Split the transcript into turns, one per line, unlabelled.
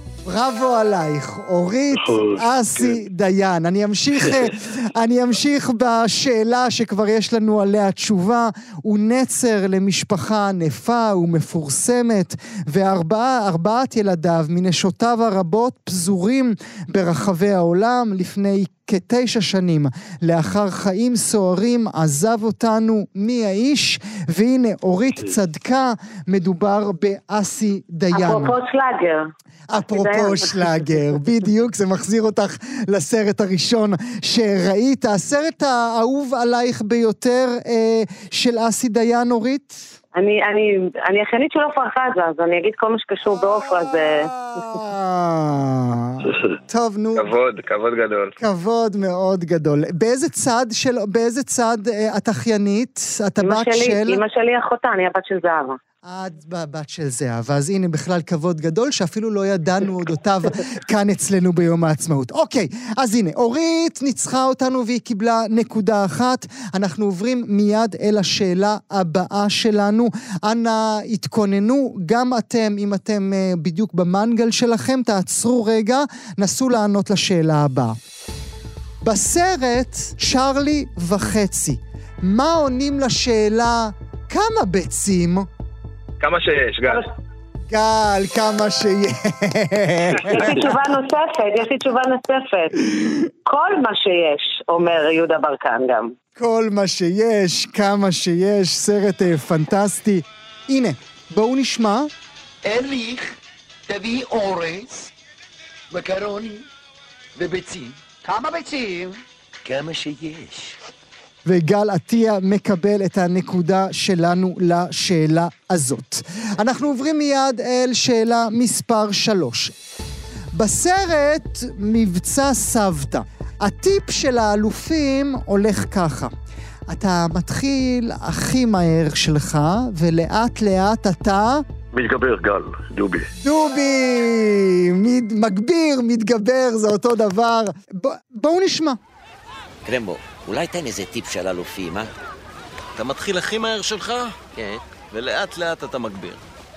בראבו עלייך, אורית
נכון,
אסי דיין. אני אמשיך, אני אמשיך בשאלה שכבר יש לנו עליה תשובה. הוא נצר למשפחה ענפה ומפורסמת, וארבעת ילדיו מנשותיו הרבות פזורים ברחבי העולם. לפני כתשע שנים לאחר חיים סוערים עזב אותנו מי האיש, והנה אורית צדקה, מדובר באסי דיין.
אפרופו שלאגר.
אפרופו. שלאגר, בדיוק, זה מחזיר אותך לסרט הראשון שראית. הסרט האהוב עלייך ביותר אה, של אסי דיין, אורית?
אני, אני, אני אחיינית של עופרה חזה, אז אני אגיד כל מה שקשור בעופרה זה...
אה, טוב, נו,
כבוד, כבוד גדול.
כבוד מאוד גדול. באיזה צד של, באיזה צד אה, את אחיינית? את
אמא
הבת
שלי,
של...
אמא שלי אחותה, אני הבת של זהבה.
את בבת של זהבה, אז הנה בכלל כבוד גדול שאפילו לא ידענו אודותיו כאן אצלנו ביום העצמאות. אוקיי, אז הנה, אורית ניצחה אותנו והיא קיבלה נקודה אחת. אנחנו עוברים מיד אל השאלה הבאה שלנו. אנא התכוננו, גם אתם, אם אתם אה, בדיוק במנגל שלכם, תעצרו רגע, נסו לענות לשאלה הבאה. בסרט צ'רלי וחצי, מה עונים לשאלה כמה ביצים?
כמה שיש, גל.
גל, כמה שיש.
יש לי תשובה נוספת, יש לי תשובה נוספת. כל מה שיש, אומר יהודה ברקן גם.
כל מה שיש, כמה שיש, סרט אה, פנטסטי. הנה, בואו נשמע.
ארליך, תביא אורז, מקרוני וביצים. כמה ביצים? כמה שיש.
וגל עטיה מקבל את הנקודה שלנו לשאלה הזאת. אנחנו עוברים מיד אל שאלה מספר שלוש. בסרט מבצע סבתא, הטיפ של האלופים הולך ככה. אתה מתחיל הכי מהר שלך, ולאט לאט אתה...
מתגבר גל, דובי.
דובי! מגביר, מתגבר, זה אותו דבר. ב, בואו נשמע.
קרמבו, אולי תן איזה טיפ של אלופים, אה?
אתה מתחיל הכי מהר שלך,
כן.
ולאט לאט אתה מגביר.